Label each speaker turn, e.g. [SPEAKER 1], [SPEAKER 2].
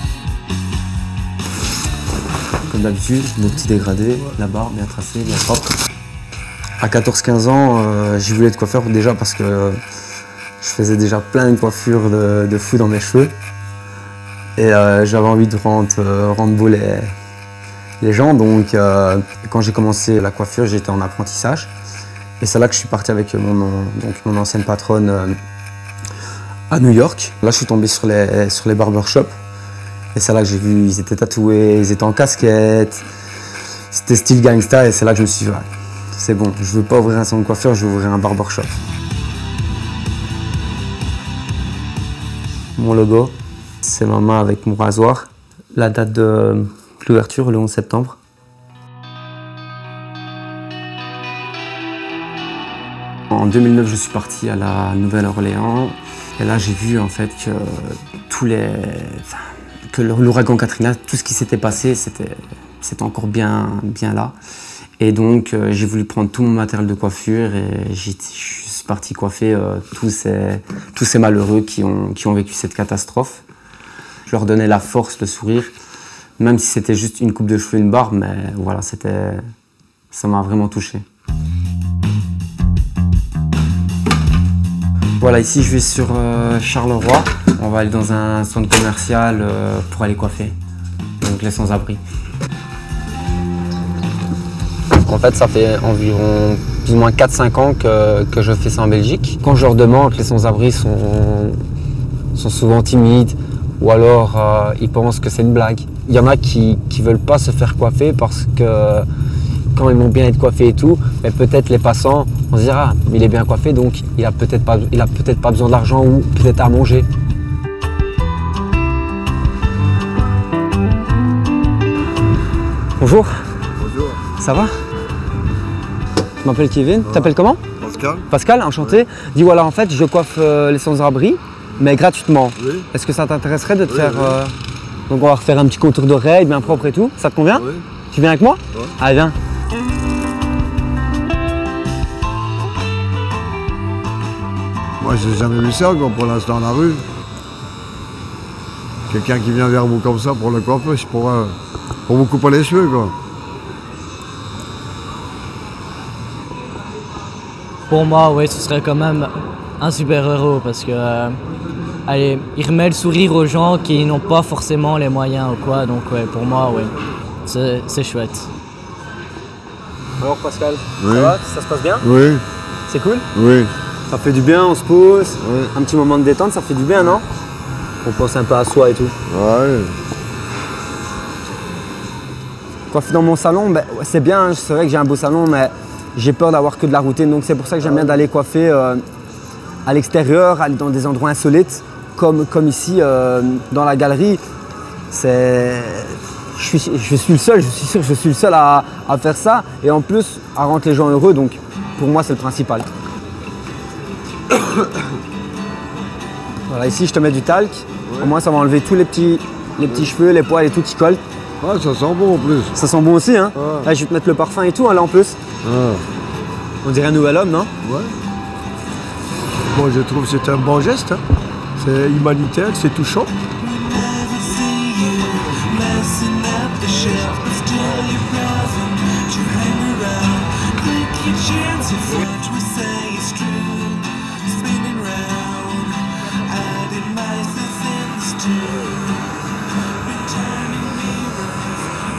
[SPEAKER 1] Comme d'habitude, nos petits dégradés, la barre bien tracée, bien propre. À 14-15 ans, euh, j'ai voulu être coiffeur déjà parce que je faisais déjà plein de coiffures de, de fou dans mes cheveux. Et euh, j'avais envie de rendre, euh, rendre beau les, les gens. Donc euh, quand j'ai commencé la coiffure, j'étais en apprentissage. Et c'est là que je suis parti avec mon, mon ancienne patronne euh, à New York. Là, je suis tombé sur les, sur les barbershops. Et c'est là que j'ai vu, ils étaient tatoués, ils étaient en casquette. C'était style gangsta et c'est là que je me suis dit, c'est bon, je veux pas ouvrir un salon de coiffure, je veux ouvrir un barbershop. Mon logo, c'est ma main avec mon rasoir. La date de l'ouverture, le 11 septembre. En 2009, je suis parti à la Nouvelle-Orléans. Et là, j'ai vu en fait que tous les, que l'ouragan Katrina, tout ce qui s'était passé, c'était, encore bien, bien là. Et donc, euh, j'ai voulu prendre tout mon matériel de coiffure et je suis parti coiffer euh, tous, ces, tous ces malheureux qui ont, qui ont vécu cette catastrophe. Je leur donnais la force, le sourire, même si c'était juste une coupe de cheveux, une barbe, mais voilà, c'était, ça m'a vraiment touché. Voilà, ici je vais sur euh, Charleroi. On va aller dans un centre commercial euh, pour aller coiffer. Donc les sans-abri. En fait, ça fait environ plus ou moins 4-5 ans que, je fais ça en Belgique. Quand je leur demande, les sans-abri sont, sont souvent timides ou alors euh, ils pensent que c'est une blague. Il y en a qui ne veulent pas se faire coiffer parce que quand ils vont bien être coiffés et tout, mais peut-être les passants, on se dira, ah, mais il est bien coiffé, donc il a peut-être pas, il a peut-être pas besoin d'argent ou peut-être à manger. Bonjour,
[SPEAKER 2] Bonjour,
[SPEAKER 1] ça va? Je m'appelle Kevin. Tu t'appelles comment?
[SPEAKER 2] Pascal
[SPEAKER 1] Pascal, enchanté. Dis voilà, en fait, je coiffe euh, les sans-abri, mais gratuitement.
[SPEAKER 2] Oui.
[SPEAKER 1] Est-ce que ça t'intéresserait de te
[SPEAKER 2] Oui,
[SPEAKER 1] faire.
[SPEAKER 2] oui.
[SPEAKER 1] euh, Donc, on va refaire un petit contour d'oreille bien propre et tout. Ça te convient? Tu viens avec moi?
[SPEAKER 2] Ouais.
[SPEAKER 1] Allez, viens.
[SPEAKER 2] Moi, j'ai jamais vu ça, quoi, pour l'instant, dans la rue. Quelqu'un qui vient vers vous comme ça pour le coiffer, c'est pour, euh, pour vous couper les cheveux, quoi.
[SPEAKER 3] Pour moi, oui, ce serait quand même un super-héros parce que, euh, allez, il remet le sourire aux gens qui n'ont pas forcément les moyens ou quoi. Donc, ouais, pour moi, oui, c'est c'est chouette.
[SPEAKER 1] Alors, Pascal,
[SPEAKER 2] Oui.
[SPEAKER 1] ça va? Ça se passe bien?
[SPEAKER 2] Oui,
[SPEAKER 1] C'est cool?
[SPEAKER 2] Oui.
[SPEAKER 1] Ça fait du bien, on se.
[SPEAKER 2] Oui.
[SPEAKER 1] Un petit moment de détente, ça fait du bien, non? On pense un peu à soi et tout.
[SPEAKER 2] Ouais.
[SPEAKER 1] Coiffer dans mon salon, ben, c'est bien, c'est vrai que j'ai un beau salon, mais j'ai peur d'avoir que de la routine. Donc c'est pour ça que j'aime bien d'aller coiffer euh, à l'extérieur, aller dans des endroits insolites, comme, comme ici euh, dans la galerie. C'est. Je suis, je suis le seul, je suis sûr que je suis le seul à, à faire ça et en plus à rendre les gens heureux. Donc pour moi, c'est le principal. Voilà, ici je te mets du talc. Au moins, ça va enlever tous les petits, les petits cheveux, les poils et tout qui collent.
[SPEAKER 2] Ah, ça sent bon en plus.
[SPEAKER 1] Ça sent bon aussi, hein
[SPEAKER 2] Ouais.
[SPEAKER 1] Là, je vais te mettre le parfum et tout, hein, là en plus.
[SPEAKER 2] Ah,
[SPEAKER 1] On dirait un nouvel homme, non
[SPEAKER 2] ouais.
[SPEAKER 4] Bon, je trouve que c'est un bon geste. hein. C'est humanitaire, c'est touchant.